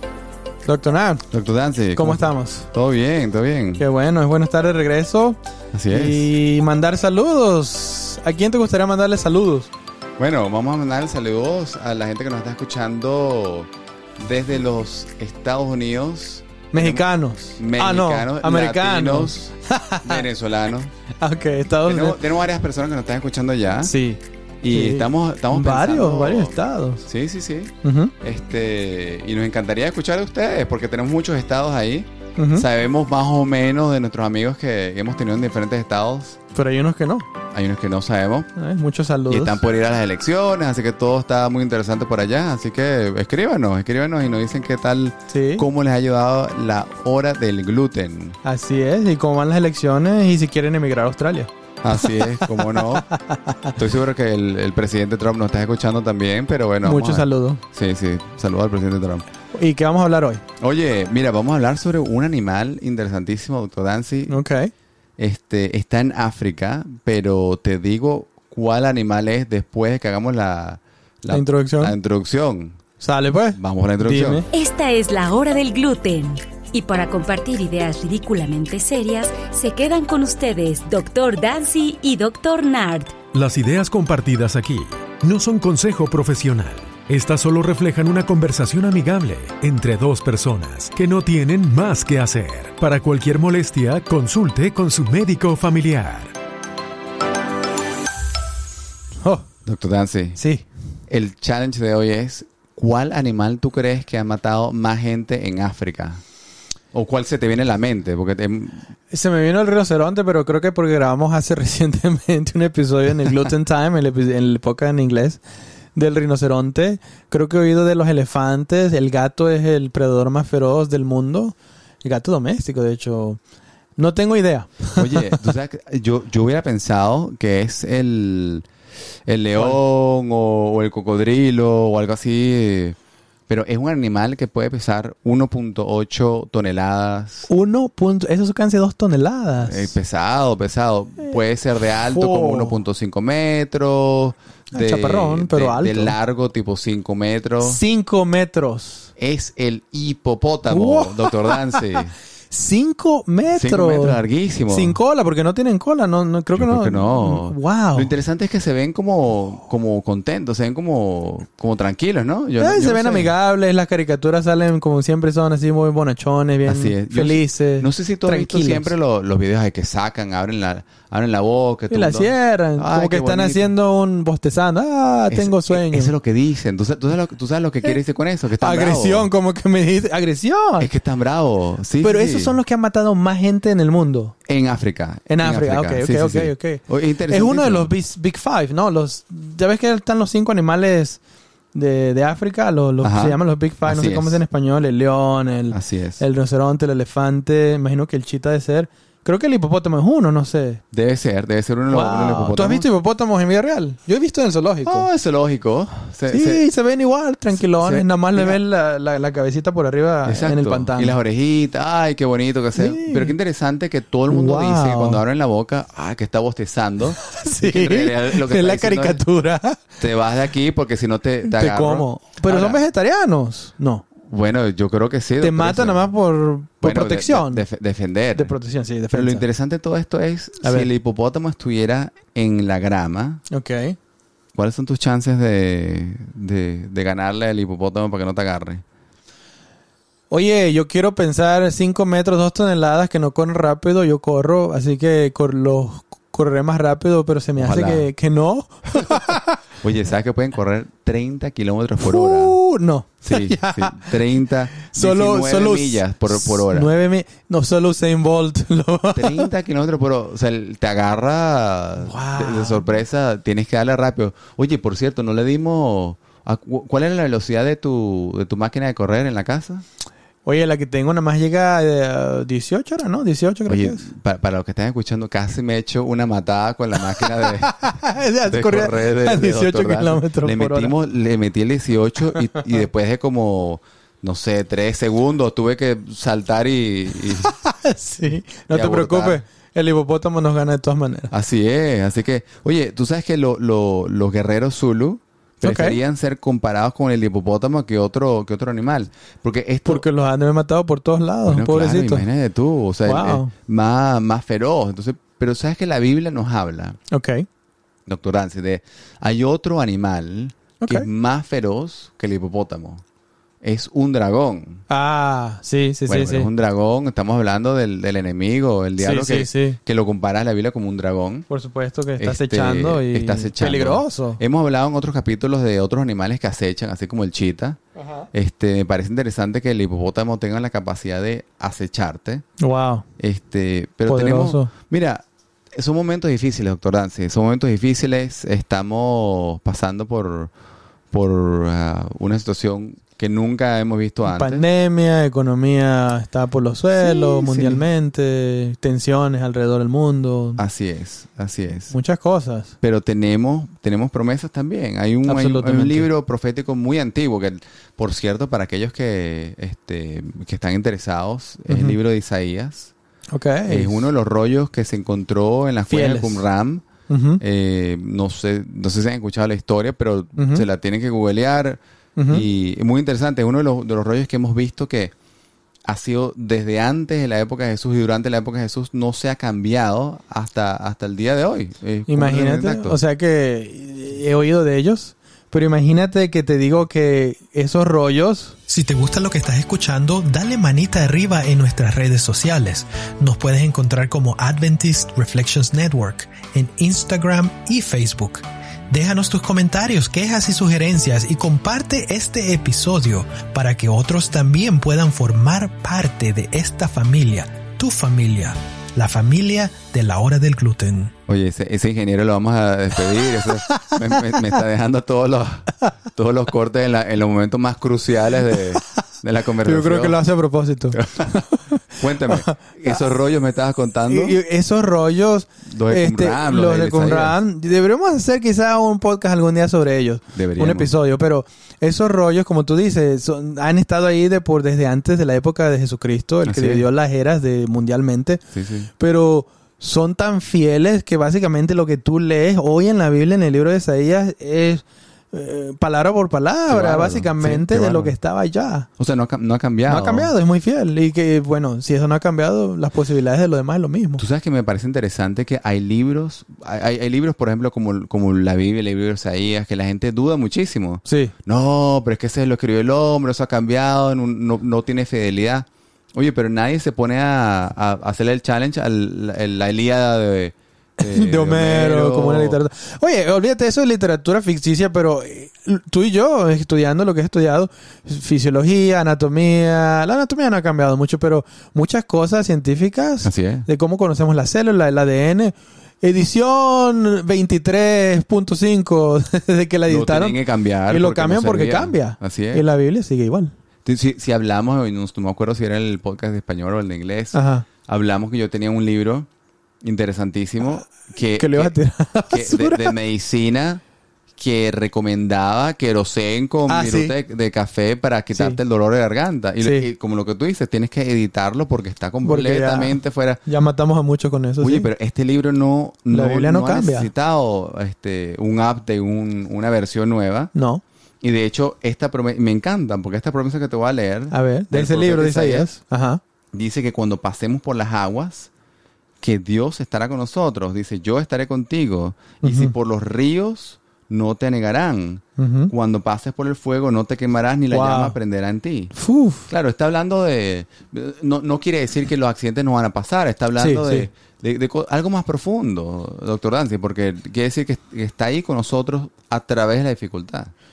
Doctor Nat, Doctor Dante. ¿cómo estamos? Todo bien, todo bien. Qué bueno, es bueno estar de regreso Así es. y mandar saludos. ¿A quién te gustaría mandarle saludos? Bueno, vamos a mandar saludos a la gente que nos está escuchando desde los Estados Unidos, Mexicanos. ah, mexicanos, no, americanos. latinos, venezolanos. Ah, Ok, Estados tenemos, Unidos. tenemos varias personas que nos están escuchando ya. Sí. Y Sí. estamos, estamos varios, pensando- varios estados. Sí, sí, sí. Ujú, Este, y nos encantaría escuchar a ustedes porque tenemos muchos estados ahí. ujú. Sabemos más o menos de nuestros amigos que hemos tenido en diferentes estados. Pero hay unos que no. Hay unos que no sabemos. Ay, muchos saludos. Y están por ir a las elecciones, así que todo está muy interesante por allá. Así que escríbanos, escríbanos y nos dicen qué tal, Sí. cómo les ha ayudado la hora del gluten. Así es, y cómo van las elecciones y si quieren emigrar a Australia. Así es, cómo no. Estoy seguro que el, el presidente Trump nos está escuchando también, pero bueno. vamos Muchos a- saludos. Sí, sí, saludos al presidente Trump. ¿Y qué vamos a hablar hoy? Oye, mira, vamos a hablar sobre un animal interesantísimo, doctor Dancy. Ok. Este, está en África, pero te digo cuál animal es después de que hagamos la, La introducción. La introducción. Sale pues. Vamos a la introducción. Dime. Esta es la hora del gluten. Y para compartir ideas ridículamente serias, se quedan con ustedes Dr. Dancy y Dr. Nard. Las ideas compartidas aquí no son consejo profesional. Estas solo reflejan una conversación amigable entre dos personas que no tienen más que hacer. Para cualquier molestia, consulte con su médico familiar. Oh, Doctor Dancy, sí. el challenge de hoy es ¿cuál animal tú crees que ha matado más gente en África? ¿O cuál se te viene a la mente? Porque te- Se me vino el rinoceronte, pero creo que porque grabamos hace recientemente un episodio en el Gluten Time, el, epi- el podcast en inglés, del rinoceronte. Creo que he oído de los elefantes. El gato es el predador más feroz del mundo. El gato doméstico, de hecho. No tengo idea. oye, tú sabes que yo, yo hubiera pensado que es el, el león o, o el cocodrilo o algo así, pero es un animal que puede pesar 1.8 toneladas. Uno punto... Eso casi dos toneladas. Eh, pesado, pesado. Eh, Puede ser de alto fo. como 1.5 metros. Ah, De, chaparrón, pero de- de alto. largo tipo 5 metros. Cinco metros. Es el hipopótamo, Wow. doctor Dancy. Cinco metros. Cinco metros, larguísimo. Sin cola, porque no tienen cola. No, no creo Yo que no. creo que no. Wow. Lo interesante es que se ven como, como contentos, se ven como, como tranquilos, ¿no? Yo- Eh, yo se no ven sé. amigables, las caricaturas salen como siempre son así muy bonachones, bien Así es. Yo- felices. no sé si tú has visto tranquilos. siempre lo- los videos de que sacan, abren la, abren la boca. Y todo la el mundo- cierran, Ay, como que qué están bonito. haciendo un bostezando. Ah, Es- tengo es- sueño. Eso es lo que dicen. ¿Tú, sa- tú sabes lo, tú sabes lo que quiere decir con eso? Que están agresión, bravos. como que me dice, agresión. Es que están bravos. Sí, Pero sí, esos sí. son los que han matado más gente en el mundo. En África. En, África. Ok, ok, Sí, sí, Oh, sí. ok, ok. Oye, Es uno de interesantísimo. los big, big Five, ¿no? Los, ya ves que están los cinco animales de, de África, los, los que Ajá. se llaman los Big Five, no Así sé cómo es. es en español, el león, el, Así es. El rinoceronte, el elefante, imagino que el chita de ser. Creo que el hipopótamo es uno, no sé. Debe ser, debe ser uno de los, uno de Wow. los hipopótamos. ¿Tú has visto hipopótamos en vida real? Yo he visto en el zoológico. Oh, eso es lógico. Se- sí, se- se, ven igual, tranquilones. se- nada más le mira. ven la, la- la cabecita por arriba en el exacto. pantano. Y las orejitas, ay, qué bonito que sea. Sí. Pero qué interesante que todo el mundo Wow. dice que cuando abren la boca, ay, que está bostezando. Sí, Y que en realidad lo que es está la diciendo es, caricatura. Te vas de aquí porque si no te, te, Te agarro". como. Pero son Ahora, vegetarianos. No. Bueno, yo creo que sí. Te doctor, matan eso. nada más por, por Bueno, de- protección. de- De, def- defender. protección, sí, Pero lo defensa. interesante de todo esto es, A si ver. el hipopótamo estuviera en la grama, ok. ¿cuáles son tus chances de, de- de ganarle al hipopótamo para que no te agarre? Oye, yo quiero pensar 5 metros, 2 toneladas, que no corren rápido, yo corro, así que cor- los correré más rápido, pero se me hace Ojalá. que, que no. Oye, ¿sabes que pueden correr 30 kilómetros por hora? Uh, no. Sí, sí, 30, Solo, 19 solo millas por, por hora. 9 no, solo Usain Bolt. lo- 30 kilómetros por hora. O sea, el- te agarra Wow. de, de sorpresa, tienes que darle rápido. Oye, por cierto, no le dimos... a cu- ¿Cuál era la velocidad de tu, de tu máquina de correr en la casa? Oye, la que tengo nada más llega a eh, 18 horas, ¿no? 18 creo Oye, que es. pa- para los que están escuchando, casi me he hecho una matada con la máquina de, de Corría correr de- a de 18 Dr. Dante. kilómetros le por hora. metimos, Le metí el 18 y, y después de como, no sé, tres segundos tuve que saltar y... y- sí, no y te abortar. preocupes. El hipopótamo nos gana de todas maneras. Así es, así que, oye, tú sabes que lo- lo- los guerreros Zulu preferían ser comparados con el hipopótamo que otro, que otro animal. Porque es Porque los han matado por todos lados, pobrecitos. imagínate tú, o sea, Wow. es más, más feroz. Entonces, pero sabes que la Biblia nos habla, ok. doctor Ansi, de hay otro animal que Ok. es más feroz que el hipopótamo. Es un dragón. Ah, sí, sí, Bueno, sí, pero sí. es un dragón, estamos hablando del, del enemigo, el diablo Sí, que, sí, sí. que lo compara la Biblia como un dragón. Por supuesto que está Este, Eh, acechando y está acechando. peligroso. Hemos hablado en otros capítulos de otros animales que acechan, así como el chita. Este, me parece interesante que el hipopótamo tenga la capacidad de acecharte. Wow. Este, pero tenemos, Poderoso. mira, son momentos difíciles, doctor Dancy, son momentos difíciles. Estamos pasando por por ah, una situación que nunca hemos visto antes. Pandemia, economía está por los Sí, suelos sí. mundialmente, tensiones alrededor del mundo, Así es, así es. muchas cosas. pero tenemos, tenemos promesas también. Hay un, hay un- hay un Absolutamente. libro profético muy antiguo que, por cierto, para aquellos que, este, que están interesados, es el Ujú. libro de Isaías. Ok. Es uno de los rollos que se encontró en las cuevas de Fieles. Qumran. Ujú, Eh, no, sé, no sé si han escuchado la historia, pero Ujú. se la tienen que googlear. ujú. Y es muy interesante. Es uno de los, de los rollos que hemos visto que ha sido desde antes de la época de Jesús y durante la época de Jesús no se ha cambiado hasta, hasta el día de hoy. Es completamente Imagínate, intacto. o sea que he oído de ellos, pero imagínate que te digo que esos rollos, Si te gusta lo que estás escuchando, dale manita arriba en nuestras redes sociales. Nos puedes encontrar como Adventist Reflections Network en Instagram y Facebook. Déjanos tus comentarios, quejas y sugerencias y comparte este episodio para que otros también puedan formar parte de esta familia, tu familia, la familia de la hora del gluten. Oye, ese, ese ingeniero lo vamos a despedir. Eso me, me- me está dejando todos los, todos los cortes en, la- en los momentos más cruciales de, de la yo conversación. creo que lo hace a propósito. Cuéntame, esos rollos me estabas contando. Y- y esos rollos, Los de este, Qumran, los los de de Qumran, deberíamos hacer quizá un podcast algún día sobre ellos, Deberíamos. un episodio, pero esos rollos, como tú dices, son- han estado ahí de por desde antes de la época de Jesucristo, el que Así es. dividió las eras de mundialmente, Sí, sí. pero son tan fieles que básicamente lo que tú lees hoy en la Biblia, en el libro de Isaías, es eh, palabra por Qué palabra, bárbaro. básicamente, Sí, qué de lo bárbaro. que estaba ya. O sea, no ha, cam- no ha cambiado. No ha cambiado, es muy fiel. Y que, bueno, si eso no ha cambiado, las posibilidades de lo demás es lo mismo. Tú sabes que me parece interesante que hay libros, hay, hay- hay libros, por ejemplo, como, como la Biblia, el libro de Isaías, que la gente duda muchísimo. Sí. No, pero es que se lo escribió el hombre, eso ha cambiado, no, no- no tiene fidelidad. Oye, pero nadie se pone a, a hacerle el challenge a la, la Ilíada de, Eh, de Homero, como una literatura. Oye, olvídate eso de literatura ficticia, pero eh, tú y yo, estudiando lo que he estudiado, fisiología, anatomía, la anatomía no ha cambiado mucho, pero muchas cosas científicas Así es. de cómo conocemos la célula, el ADN. Edición 23.5, desde que la Lo editaron. tienen que cambiar y lo porque no cambian porque servía. cambia. Así es. Y la Biblia sigue igual. Si, si hablamos, no, no me acuerdo si era el podcast de español o el de inglés, Ajá. hablamos que yo tenía un libro interesantísimo que, Que le vas a tirar a la que- de, basura. de medicina que recomendaba querosén con Ah, viruta sí. de, de café para quitarte Sí. el dolor de garganta. Y, lo- Sí. y como lo que tú dices, tienes que editarlo porque está ya- completamente fuera. Ya matamos a muchos con eso. Oye, sí. pero este libro no, no, La Biblia no ha cambia. necesitado este, un update, un- una versión nueva. No. Y de hecho, esta promesa, me encantan porque esta promesa que te voy a leer. A ver, de del ese profeta libro de Isaías. Ajá. dice que cuando pasemos por las aguas, que Dios estará con nosotros. Dice, yo estaré contigo. Y si por los ríos, no te anegarán. Ujú. Cuando pases por el fuego, no te quemarás ni la Wow. llama prenderá en ti. Uf. Claro, está hablando de... No, no quiere decir que los accidentes no van a pasar, está hablando Sí, de, sí. de- de co- algo más profundo, doctor Dancy, porque quiere decir que, que está ahí con nosotros a través de la dificultad.